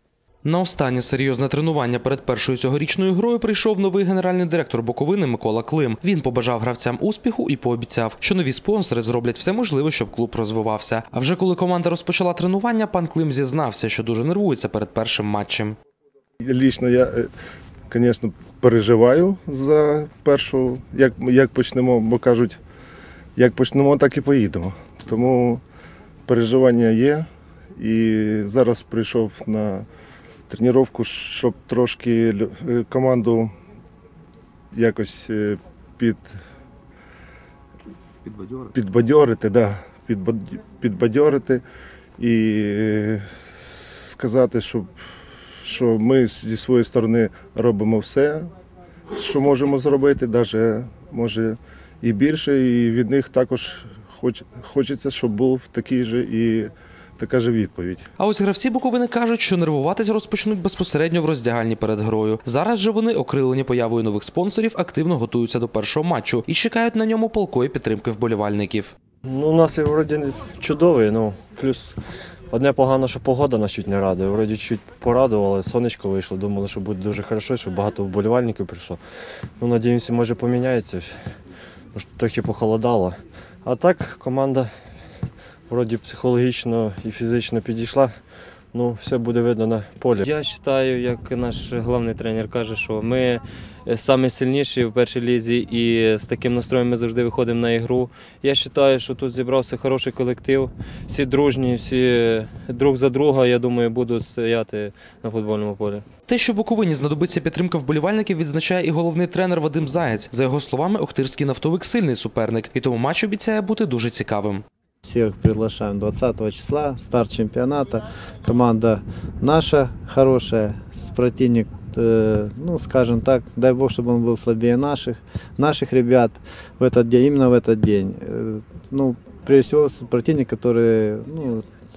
На останнє серйозне тренування перед першою цьогорічною грою прийшов новий генеральний директор Буковини Микола Клим. Він побажав гравцям успіху і пообіцяв, що нові спонсори зроблять все можливе, щоб клуб розвивався. А вже коли команда розпочала тренування, пан Клим зізнався, що дуже нервується перед першим матчем. Лічно я, звісно, переживаю за першу, як, як почнемо, бо кажуть, як почнемо, так і поїдемо. Тому переживання є. І зараз прийшов на тренування, щоб трошки е, команду якось е, під, підбадьорити, да, підбад- підбадьорити і е, сказати, щоб що ми зі своєї сторони робимо все, що можемо зробити, навіть може і більше, і від них також хоч, хочеться, щоб був такий же і така же відповідь. А ось гравці Буковини кажуть, що нервуватись розпочнуть безпосередньо в роздягальні перед грою. Зараз же вони, окрилені появою нових спонсорів, активно готуються до першого матчу і чекають на ньому полкої підтримки вболівальників. Ну, у нас і вроді чудовий, ну плюс одне погано, що погода нас чуть не радує. Вроді чуть порадували, сонечко вийшло, думали, що буде дуже хорошо, що багато вболівальників прийшло. Ну, надіємося, може поміняється. Може, трохи похолодало. А так команда вроді психологічно і фізично підійшла. Ну, все буде видно на полі. Я вважаю, як наш головний тренер каже, що ми самі сильніші в першій лізі і з таким настроєм ми завжди виходимо на ігру. Я вважаю, що тут зібрався хороший колектив, всі дружні, всі друг за друга, я думаю, будуть стояти на футбольному полі. Те, що Буковині знадобиться підтримка вболівальників, відзначає і головний тренер Вадим Заєць. За його словами, Охтирський нафтовик сильний суперник, і тому матч обіцяє бути дуже цікавим. Всех приглашаем 20 числа, старт чемпионата. Команда наша хорошая, противник, э, ну, скажем так, дай бог, чтобы он был слабее наших, наших ребят в этот день, именно в этот день. Э, Ну, прежде всего, противник, который, ну,